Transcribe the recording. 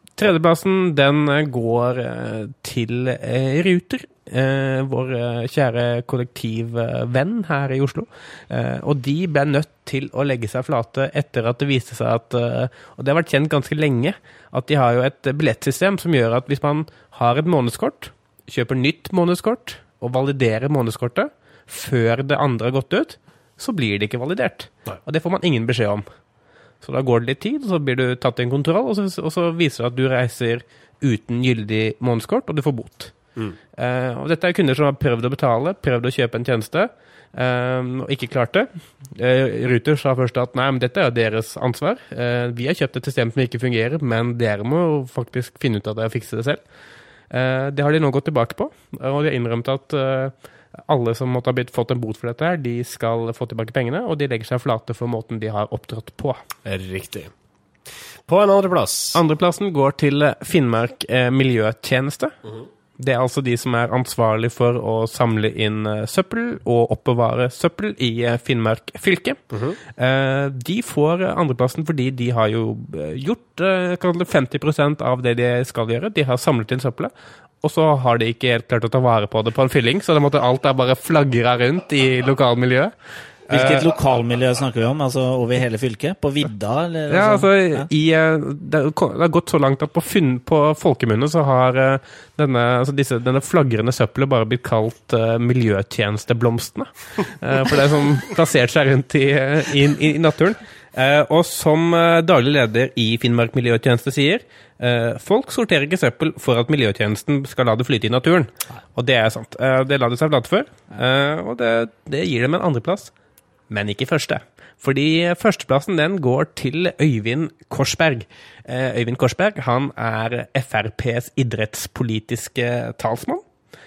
Tredjeplassen den eh, går til Ruter, eh, vår kjære kollektivvenn her i Oslo. Eh, og de ble nødt til å legge seg flate etter at det viste seg at eh, Og det har vært kjent ganske lenge, at de har jo et billettsystem som gjør at hvis man har et månedskort, kjøper nytt månedskort og validerer månedskortet før det andre har gått ut, så blir det ikke validert. Nei. Og det får man ingen beskjed om. Så da går det litt tid, og så blir du tatt i en kontroll, og så, og så viser det at du reiser uten gyldig månedskort, og du får bot. Eh, og dette er kunder som har prøvd å betale, prøvd å kjøpe en tjeneste, eh, og ikke klarte. Eh, Ruter sa først at nei, men dette er jo deres ansvar. Eh, vi har kjøpt et system som ikke fungerer, men dere må faktisk finne ut av det og fikse det selv. Eh, det har de nå gått tilbake på, og de har innrømt at alle som måtte ha blitt, fått en bot for dette, her, de skal få tilbake pengene, og de legger seg flate for måten de har opptrådt på. Riktig. På en andreplass Andreplassen går til Finnmark miljøtjeneste. Det er altså de som er ansvarlig for å samle inn eh, søppel og oppbevare søppel i eh, Finnmark fylke. Eh, de får andreplassen fordi de har jo gjort eh, kall det 50% av det de skal gjøre. De har samlet inn søppelet. Og så har de ikke helt klart å ta vare på det på en fylling, så det måtte alt er bare flagra rundt i lokalmiljøet. Hvilket lokalmiljø snakker vi om? Altså Over hele fylket? På vidda? Eller, Ja, altså, ja. i, eh, det, har gått så langt at på, funn, på folkemunne så har eh, denne, altså disse, denne flagrende søppelet bare blitt kalt uh, miljøtjenesteblomstene. Uh, for det er sånn plassert seg rundt i, eh, i, i, i naturen. Uh, og som eh, daglig leder i Finnmark miljøtjeneste sier, eh, folk sorterer ikke søppel for at miljøtjenesten skal la det flyte i naturen. Og det er sant. Eh, det la de seg flate for, eh, og det, det gir dem en andreplass men ikke første. Fordi førsteplassen den går til Øyvind Korsberg. Eh, Øyvind Korsberg han er FrPs idrettspolitiske talsmann.